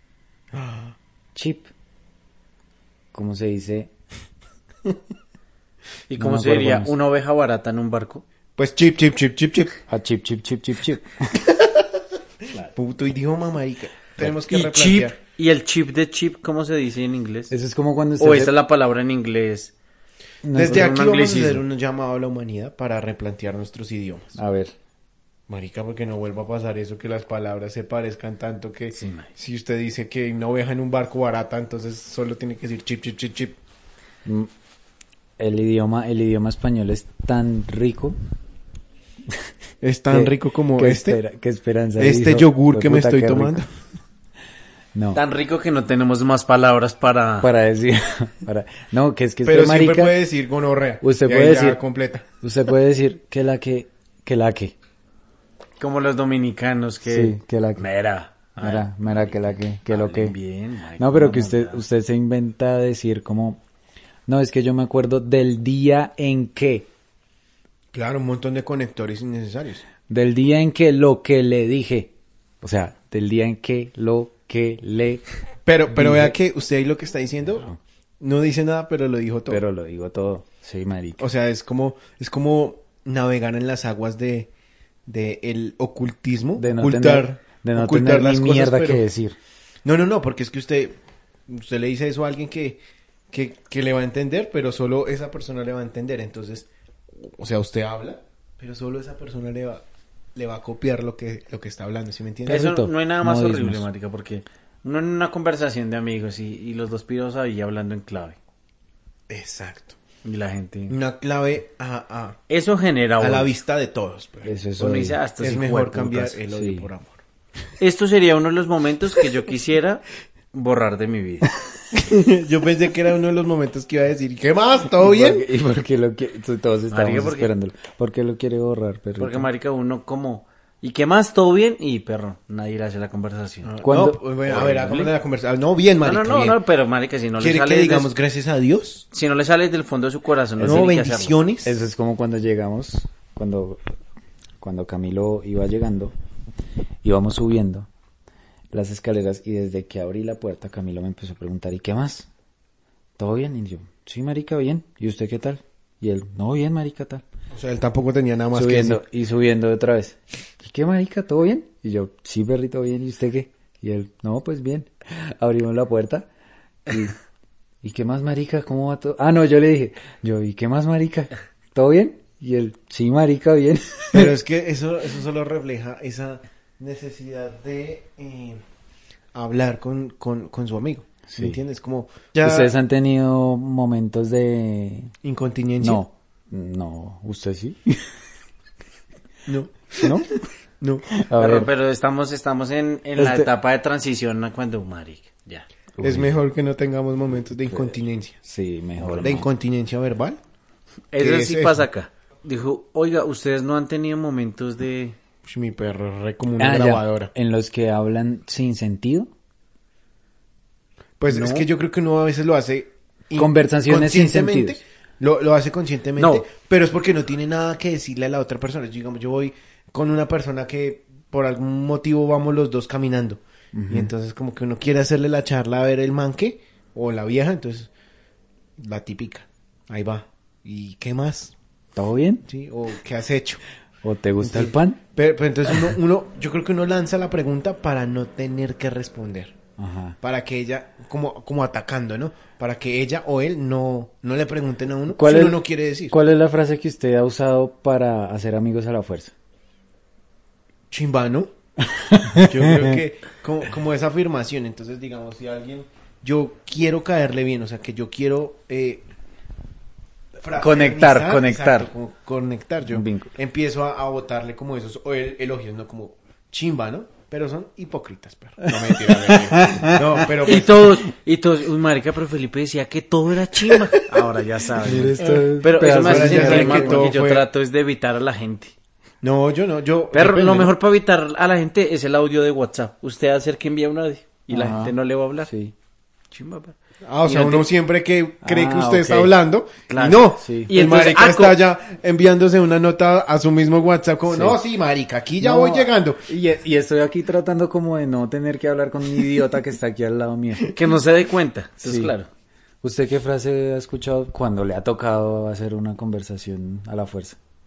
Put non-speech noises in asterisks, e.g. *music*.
Chip. ¿Cómo se dice? ¿Y No cómo me se acuerdo diría cómo es. una oveja barata en un barco? Pues chip, chip, chip, chip, chip. Ah, chip, chip, chip, chip, chip. Puto idioma, marica. Tenemos que y chip, replantear. y el chip de chip, ¿cómo se dice en *laughs* inglés? Eso es como cuando usted... o se- esa es la palabra en inglés. no, eso- Desde es un aquí vamos a hacer anglicismo. un llamado a la humanidad para replantear nuestros idiomas. A ver. Marica, porque no vuelva a pasar eso, que las palabras se parezcan tanto que Sí, marica. si usted dice que hay una oveja en un barco barata, entonces solo tiene que decir chip, chip, chip, chip. Mm, El idioma, el idioma español es tan rico. Es tan que- rico como que este. espera- que esperanza. este dijo, yogur que me "Jueputa, estoy qué rico". tomando. *laughs* No, Tan rico que no tenemos más palabras para... para decir, *laughs* para, no, que es que Pero usted, siempre marica, puede decir gonorrea. Usted y ahí puede ya decir- completa. usted puede decir que la que, que la que, Como los dominicanos que... Sí, que la- Mera. mira, mira que la que, que lo que. Ah, eh, Hablen bien, marica, no, pero una que usted, monda. usted se inventa decir como, no, es que yo me acuerdo del día en que, Claro, un montón de conectores innecesarios. del día en que lo que le dije, o sea, del día en que lo que le, Pero, pero vea que usted ahí lo que está diciendo, no dice nada, pero lo dijo todo. pero lo digo todo, sí, marica. O sea, es como, es como navegar en las aguas de, de el ocultismo, De no tener, ocultar, de no ocultar tener ni las cosas, mierda pero- que decir. No, no, no, porque es que usted, usted le dice eso a alguien que, que, que le va a entender, pero solo esa persona le va a entender. Entonces, o sea, usted habla, pero solo esa persona le va, le va a copiar lo que, lo que está hablando, ¿sí me entiende? Eso Perrito, no hay nada más modismos. horrible, marica, porque uno en una conversación de amigos y, y los dos piros ahí hablando en clave. Exacto. Y la gente... Una clave a, Eso genera... a, a la odio. vista de todos. pero Ah, Eso es Uno odio. dice, ah, estos es hijueputas. mejor cambiar el odio sí. por amor. Esto sería uno de los momentos que *laughs* yo quisiera borrar de mi vida. *laughs* Yo pensé que era uno de los momentos que iba a decir, ¿qué más? ¿Todo ¿Y por bien? qué- ¿Y por qué lo quiere? Todos estábamos Marica, porque- esperándolo. ¿Por qué lo quiere borrar, perrito? Porque, marica, uno como... ¿Y qué más? ¿Todo bien? Y, perro, nadie le hace la conversación. ¿Cuándo- No, pues, bueno, a ver, hagamos la conversación. No, bien, Ah, marica, no, no, bien. no, no, pero, marica, si no le ¿Quiere sale... que des- digamos gracias a Dios? Si no le sale del fondo de su corazón, no, No, tiene que hacerlo. bendiciones. Eso es como cuando llegamos, cuando, cuando Camilo iba llegando, íbamos subiendo las escaleras y desde que abrí la puerta Camilo me empezó a preguntar, ¿y qué más? ¿Todo bien? Y yo, sí, marica, bien. ¿Y usted qué tal? Y él, no, bien, marica, tal. O sea, él tampoco tenía nada más subiendo que y subiendo otra vez. ¿Y qué, marica, todo bien? Y yo, sí, perrito, bien. ¿Y usted qué? Y él, no, pues bien. *laughs* Abrimos la puerta y... ¿Y qué más, marica? ¿Cómo va todo? Ah, no, yo le dije, yo, ¿y qué más, marica? ¿Todo bien? Y él, sí, marica, bien. decir. Pero es que eso, eso solo refleja esa necesidad de eh, hablar con, con, con su amigo. ¿Me Sí. entiendes? Como *laughs* ya ¿Ustedes han tenido momentos de...? incontinencia. No, no, ¿usted *laughs* sí? No, ¿No? no. A ver, Pero, pero estamos, estamos en, en la Este- etapa de transición a cuando, marica, ya. Es Uy. mejor que no tengamos momentos de incontinencia. sí, mejor De no. incontinencia verbal. Eso ¿Qué sí es pasa acá. Dijo, oiga, ustedes no han tenido momentos de... Ush, mi perro es re como una Ah, ya, grabadora. ¿En los que hablan sin sentido? Pues es que yo creo que uno a veces lo hace in- Conversaciones sin conscientemente, sentidos. Lo, lo hace conscientemente, No. pero es porque no tiene nada que decirle a la otra persona. Yo, Digamos, yo voy con una persona que por algún motivo vamos los dos caminando. Y entonces como que uno quiere hacerle la charla a ver el manque o la vieja, entonces la típica. Ahí va. ¿Y qué más? ¿Todo bien? ¿Sí? ¿O qué has hecho? ¿O te gusta el pan? Pero, pero entonces uno, uno, yo creo que uno lanza la pregunta para no tener que responder Ajá. para que ella, como, como atacando, ¿no? Para que ella o él no, no le pregunten a uno si es- uno no quiere decir. ¿Cuál es la frase que usted ha usado para hacer amigos a la fuerza? *laughs* Chimbano. Yo creo que como, como esa afirmación, entonces digamos, si alguien, yo quiero caerle bien, o sea, que yo quiero... eh, fraternizar, Conectar, conectar. exacto, como conectar, yo Un vínculo. empiezo a, a botarle como esos o el- elogios, ¿no? Como chimba, ¿no? Pero son hipócritas, pero no mentira, *laughs* mentira. No, pero Y pues, todos, y todos, uy, marica, pero Felipe decía que todo *laughs* era chimba. Ahora ya saben. Eh, Pero eso me hace de sentir mierda mal que todo porque yo fue- trato es de evitar a la gente. No, yo no, yo... Pero depende, lo ¿no? mejor para evitar a la gente es el audio de WhatsApp. Usted hace el que envía un audio y la Ajá. gente no le va a hablar. Ah, Sí. Chimba, pa. Ah, o Y sea, no te- uno siempre que cree que Ah, usted ok. está hablando. Claro, y no, sí. Y el entonces, marica ah, está ya enviándose una nota a su mismo WhatsApp como, Sí. no, sí, marica, aquí ya voy llegando. Y, y estoy aquí tratando como de no tener que hablar con un idiota que está aquí al lado mío. Que no se dé cuenta. Eso es Sí. claro. ¿Usted qué frase ha escuchado cuando le ha tocado hacer una conversación a la fuerza?